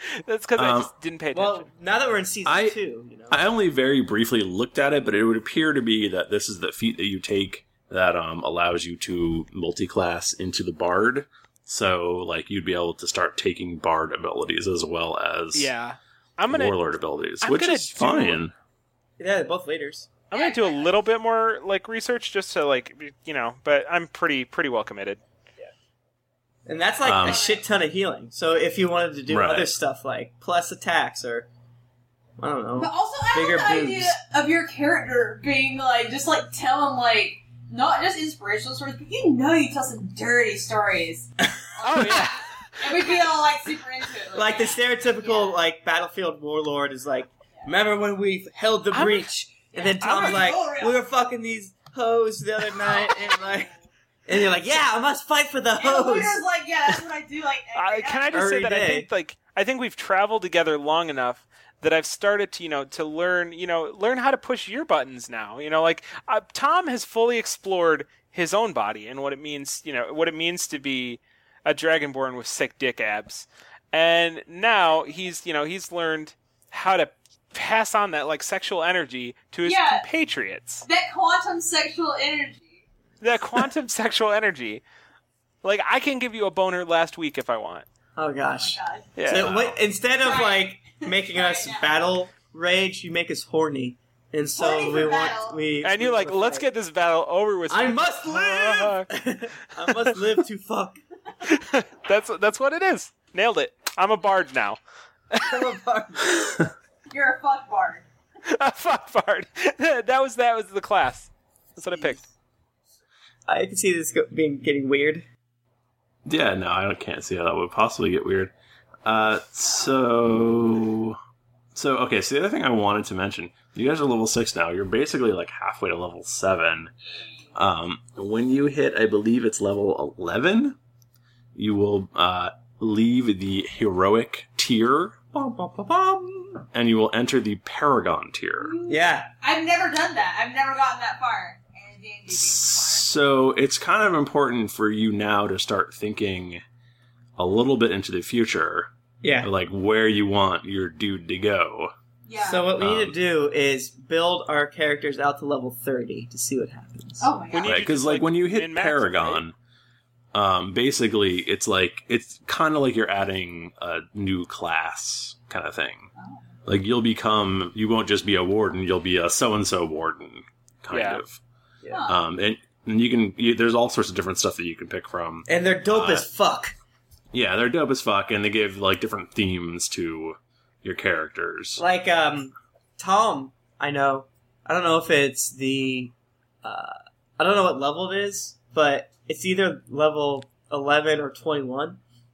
that's because I Um, just didn't pay attention. Well, now that we're in season two, you know, I only very briefly looked at it, but it would appear to be that this is the feat that you take that um, allows you to multi-class into the bard. So, like, you'd be able to start taking bard abilities as well as yeah, I'm gonna warlord abilities, I'm which gonna is do- fine. yeah, both leaders. I'm gonna do a little bit more like research just to like you know, but I'm pretty pretty well committed. And that's like Um, a shit ton of healing. So if you wanted to do Right. other stuff like plus attacks or I don't know, But also, I bigger like the boobs. idea of your character being like, just like telling like not just inspirational stories, but you know you tell some dirty stories. oh yeah, and we'd be all like super into it. like the stereotypical like battlefield warlord is like, remember when we held the I'm- breach? And then Yeah. I'm Tom's a like, warrior." we were fucking these hoes the other night, and like, and you're like, yeah, I must fight for the And hoes. Leader's like, yeah, that's what I do. Like, I, can I just Every say that I day. think like I think we've traveled together long enough that I've started to you know to learn you know learn how to push your buttons now. You know, like uh, Tom has fully explored his own body and what it means. You know what it means to be a dragonborn with sick dick abs, and now he's you know he's learned how to pass on that like sexual energy to his Yeah. compatriots. that quantum sexual energy. the quantum sexual energy. Like I can give you a boner last week if I want. Oh gosh. Yeah. So what, instead of like making us battle rage, you make us horny, and so we want we. and you're like, let's get this battle over with. I must live. I must live to fuck. that's that's what it is. Nailed it. I'm a bard now. You're a fuck bard. a fuck bard. that was that was the class. That's what I picked. I can see this go- being getting weird. Yeah, no, I don't- can't see how that would possibly get weird. Uh, so, so okay. So the other thing I wanted to mention, you guys are level six now. You're basically like halfway to level seven. Um, when you hit, I believe it's level eleven, you will uh, leave the heroic tier Bum, bum, bum, bum. and you will enter the paragon tier. Yeah. I've never done that. I've never gotten that far. So it's kind of important for you now to start thinking a little bit into the future. Yeah. Like where you want your dude to go. So what we need to Um, do is build our characters out to level thirty to see what happens. Oh my Because like, when you hit Paragon, um, basically it's like it's kind of like you're adding a new class kind of thing. Oh. Like you'll become, you won't just be a warden, you'll be a so and so warden kind Yeah. of. Yeah. Um, and, and you can you, there's all sorts of different stuff that you can pick from. And they're dope Uh, as fuck. Yeah, they're dope as fuck, and they give like different themes to your characters. Like um, Tom, I know. I don't know if it's the, uh, I don't know what level it is, but it's either level 11 or 21.